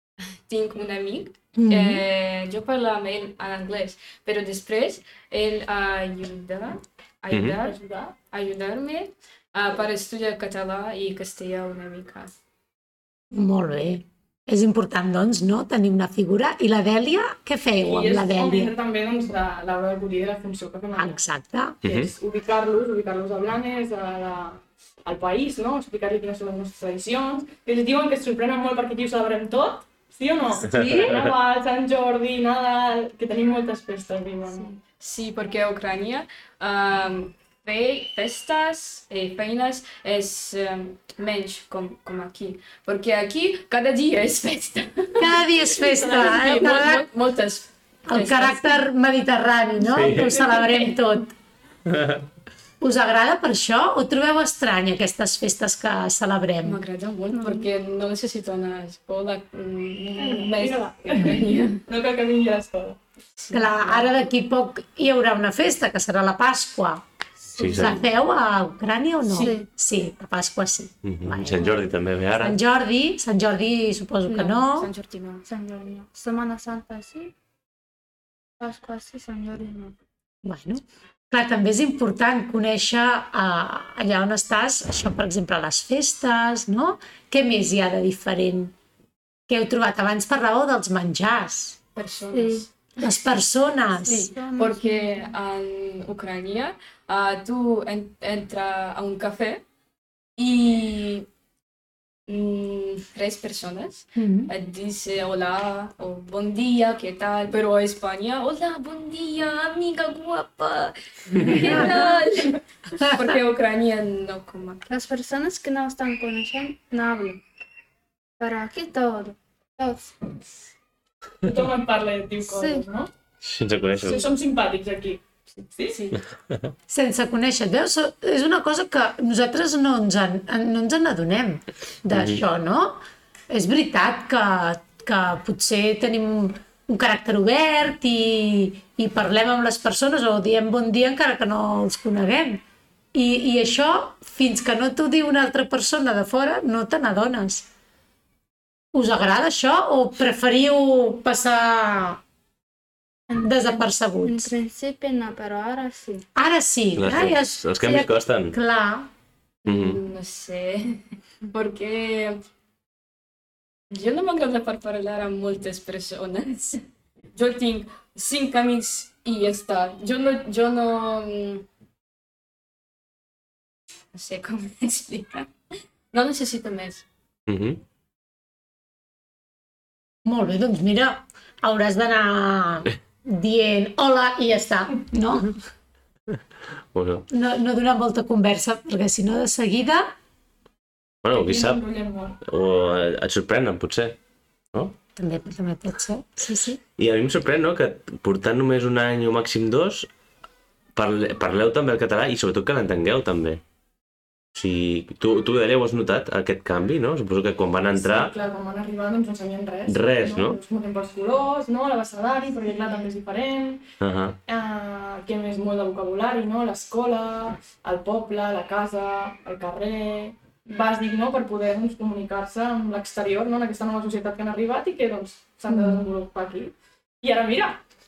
tinc un amic, Mm eh, jo parlava amb ell en anglès, però després ell ajuda, ajudar, Ajudar? ajudar-me uh, per estudiar català i castellà una mica. Molt bé. És important, doncs, no?, tenir una figura. I la Dèlia, què feu amb I és la com Dèlia? era també doncs, de l'hora d'acollida i la funció que fem aquí. Exacte. Que és ubicar-los, ubicar-los a Blanes, a la, al país, no? explicar-li quines són les nostres tradicions. I els diuen que es sorprenen molt perquè aquí ho celebrem tot, Sí o no? Sí. Nadal, Sant Jordi, Nadal... Que tenim moltes festes, diuen. Sí, porque Ucrania um, fe, festas y feinas es um, mensch, com, com aquí. Porque aquí cada dia és festa. Cada dia és festa, eh? Sí, El, molt, carà- molt, moltes el caràcter mediterrani, no? Sí. Que ho celebrem tot. Us agrada per això o trobeu estrany aquestes festes que celebrem? M'agrada molt perquè no necessito anar a escola mm, més. Vinga, va. No cal que vingui a l'escola. Clar, ara d'aquí poc hi haurà una festa, que serà la Pasqua. Sí, Us la Sant, feu a Ucrània o no? Sí. Sí, la Pasqua sí. Mhm, Sant Jordi també ve ara. Sant Jordi, Sant Jordi suposo que no. Sant Jordi no. Sant Jordi no. Setmana Santa sí. Pasqua sí, Sant Jordi no. Bueno, clar, també és important conèixer eh, allà on estàs, això, per exemple, les festes, no? Què més hi ha de diferent? Què heu trobat? Abans parlàveu dels menjars, Persones. Sí. les persones. Sí, porque en Ucrania ah, tú en- entras a un café y mm, tres personas Mhm. eh, dice hola o buen día, ¿qué tal? Pero a España, hola, buen día, amiga guapa, ¿qué tal? Porque Ucrania no como aquí. Las personas que no están conociendo no hablan. Pero aquí todo. Todos. Tothom et parla i et diu coses, no? Sense Sí, conèixer-ho. som simpàtics aquí. Sí? Sí, Sense conèixer, veus? So- És una cosa que nosaltres no ens, en, en- no ens n'adonem d'això, no? És veritat que, que potser tenim un, un caràcter obert i, i parlem amb les persones o diem bon dia encara que no els coneguem. I, i això, fins que no t'ho diu una altra persona de fora, no te n'adones. Us agrada això o preferiu passar En desapercebuts? principio no, pero ahora sí. Ara sí, Les- ara ja... Els canvis costen. Clar, Mhm. no sé, porque yo no me agrada para hablar a muchas personas. Yo tengo cinco amigos y ya está. Yo no, yo no, mm, no sé cómo explicar. No necesito más. Mhm. molt bé, doncs mira, hauràs d'anar dient hola i ja està, Mhm. no? Bueno, No, no donar molta conversa, perquè si no de seguida... bueno, qui Ens sap, enrotllem molt. o eh, et sorprenen, potser. També, també pot ser, sí, sí. I a mi em sorprèn, no?, que portant només un any o màxim dos, parle, parleu també el català i sobretot que l'entengueu també. O sigui, tu, tu Delia, ho has notat, aquest canvi, no? Suposo que quan van entrar... Sí, clar, quan van arribar doncs no sabien res. Res, no? Ens motem pels colors, no? L'abecedari, perquè clar, també és diferent. Sí. Uh -huh. Uh, que més molt de vocabulari, no? L'escola, el poble, la casa, el carrer... Bàsic, no?, per poder doncs, comunicar-se amb l'exterior, no?, en aquesta nova societat que han arribat i que, doncs, s'han de desenvolupar aquí. I ara, mira,